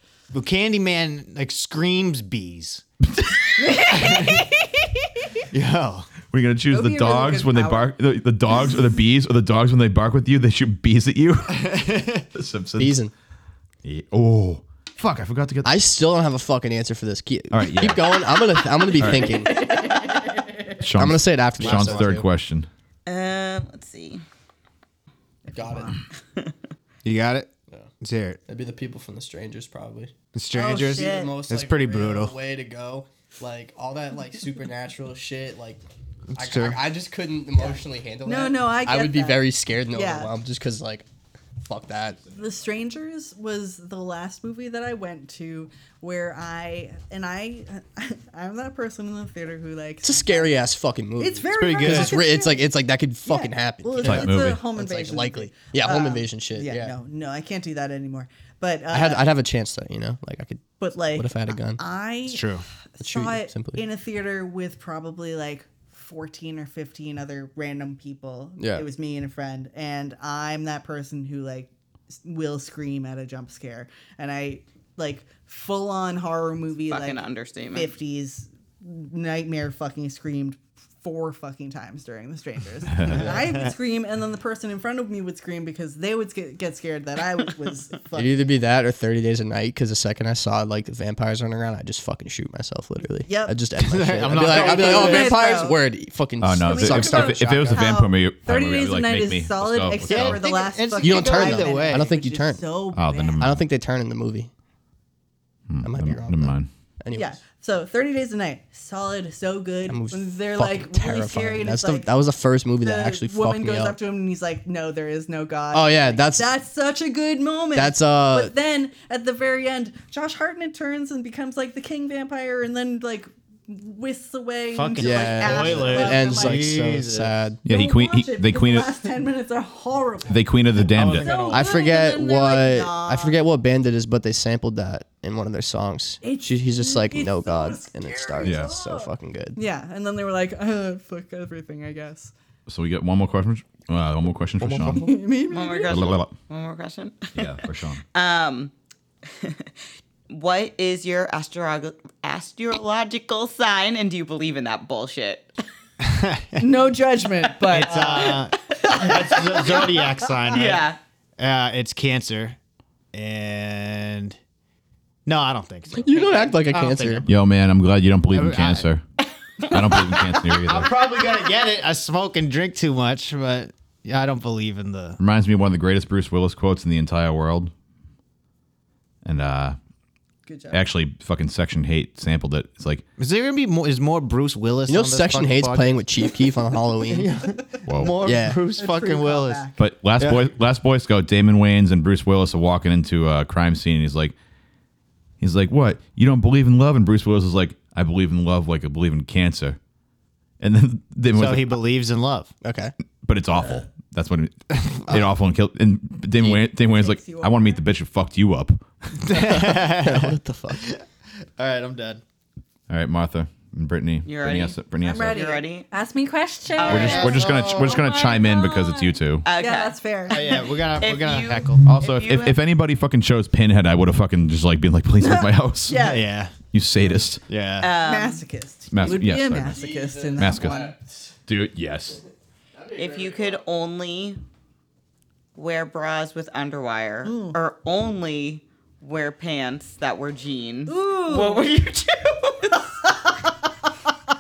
But Candyman like screams bees. Yo, We're gonna choose That'd the be a really dogs good when they power. bark. The, the dogs or the bees or the dogs when they bark with you, they shoot bees at you. the Simpsons. bees and Yeah. Oh, fuck! I forgot to get. I still don't have a fucking answer for this. Keep, All right, yeah. keep going. I'm gonna. I'm gonna be thinking. Sean's, I'm gonna say it after the Sean's episode, third too. question. uh, let's see. Got it. you got it. Let's hear it. It'd be the people from the strangers, probably. The Oh, strangers. the most, That's like, pretty real brutal. Way to go! Like all that like supernatural shit. Like I, true. I, I just couldn't emotionally handle No, that. no, I I get would be that. very scared and Yeah. overwhelmed just because like, fuck that. The Strangers was the last movie that I went to where I and I I'm that person in the theater who like It's a scary ass fucking movie. it's very pretty good. fucking It's, ri- it's scary. like it's like that could Yeah. fucking happen. Well, you it's, know? Type it's movie. a home It's, invasion. Uh, like likely. Yeah, home invasion shit. Yeah. Yeah, no, no, I can't do that anymore. But uh, I had I'd have a chance though, you know. Like I could. but like, What if I had a gun? I True. shoot saw you, it simply. in a theater with probably like 14 or 15 other random people. Yeah. It was me and a friend. And I'm that person who like s- will scream at a jump scare. And I like full on horror movie Fucking like understatement. 50s nightmare fucking screamed four fucking times during the strangers And i would scream and then the person in front of me would scream because they would get, get scared that i was fucking It'd either be that or Thirty Days a Night. Because the second I saw like the vampires running around, I just fucking shoot myself. Literally. Yep. I just end my shit. I'm I'd be not like, I'd be like, oh, doing it, vampires. though. Word. Fucking. Oh no! If, suck talk if- some if- if it was a shotgun. vampire movie, I would Thirty be Days like, a Night make is me. Let's solid, go, let's except go. for the last. it's- fucking you don't turn five them. minutes, I don't think which you is turn. So Oh, then bad. never I mind. don't think they turn in the movie. I might be wrong. Hmm, Never mind. Anyway. yeah. So Thirty Days a Night, solid, so good. When They're like really scary, and That's it's the, like that was the first movie the that actually fucked woman me goes up. up to him and he's like, "No, there is no God." oh yeah, that's That's such a good moment. That's, uh, But then at the very end, Josh Hartnett turns and becomes like the king vampire, and then like whisks away. Fucking into, like, yeah. ashes. spoiler. It Well, I'm ends like so Jesus. sad. Yeah, he "Don't queen. watch He, it they because queen The of. last Oh, ten minutes are horrible. They queen of the damned. I it. don't- I good, forget and what then they're like, I forget what band it is, but they sampled that in one of their songs. It's- She, he's just like it's no so god, and it starts. Yeah. It's so fucking good. yeah, and then they were like, uh, "Fuck everything," I guess. So we got one more question. Uh, one more question for Sean. One Blah, more question. blah, blah. One more question. Yeah, for Sean. What is your astrolog- astrological sign, and do you believe in that bullshit? No judgment, but It's, uh, it's the zodiac sign, right? Yeah. Uh, it's cancer, and no, I don't think so. You don't act like a I don't cancer. think Yo, man, I'm glad you don't believe in I- cancer. I don't believe in cancer I'm either. probably gonna get it. I smoke and drink too much, but yeah, I don't believe in the. Reminds me of one of the greatest Bruce Willis quotes in the entire world. And uh, good job. actually, fucking Section Hate sampled it. It's like, Is there gonna be more? Is more Bruce Willis? You know, on this Section fucking Hate's podcast? playing with Chief Keef on Halloween. whoa. More Yeah. Bruce fucking Willis. But last boy, last Boy Scout, Damon Wayans and Bruce Willis are walking into a crime scene. And he's like, He's like, "What? You don't believe in love?" And Bruce Willis is like, "I believe in love like I believe in cancer." And then, then was So like, he believes in love. Okay. but it's awful. That's what it, it awful and killed. And Damon Wayne, Damon Wayne's like, I want to meet the bitch who fucked you up. All what the fuck? All right, I'm done. right, Martha and Brittany. You Brittany, ready? has, Brittany has I'm ready. You ready? Ask me questions. We're just we're just gonna we're just gonna chime in because it's you two. Okay. yeah, that's fair. Oh, yeah, we're gonna If we're gonna you- heckle. Also, if, if you- if, if anybody fucking chose Pinhead, I would have fucking just like been like, please leave my house. Yeah. Yeah, You sadist. yeah. masochist. Mas- you would yes, be a sorry. masochist in that Maska. one. Dude, yes. If you could only wear bras with underwire or only wear pants that were jeans, what would you choose?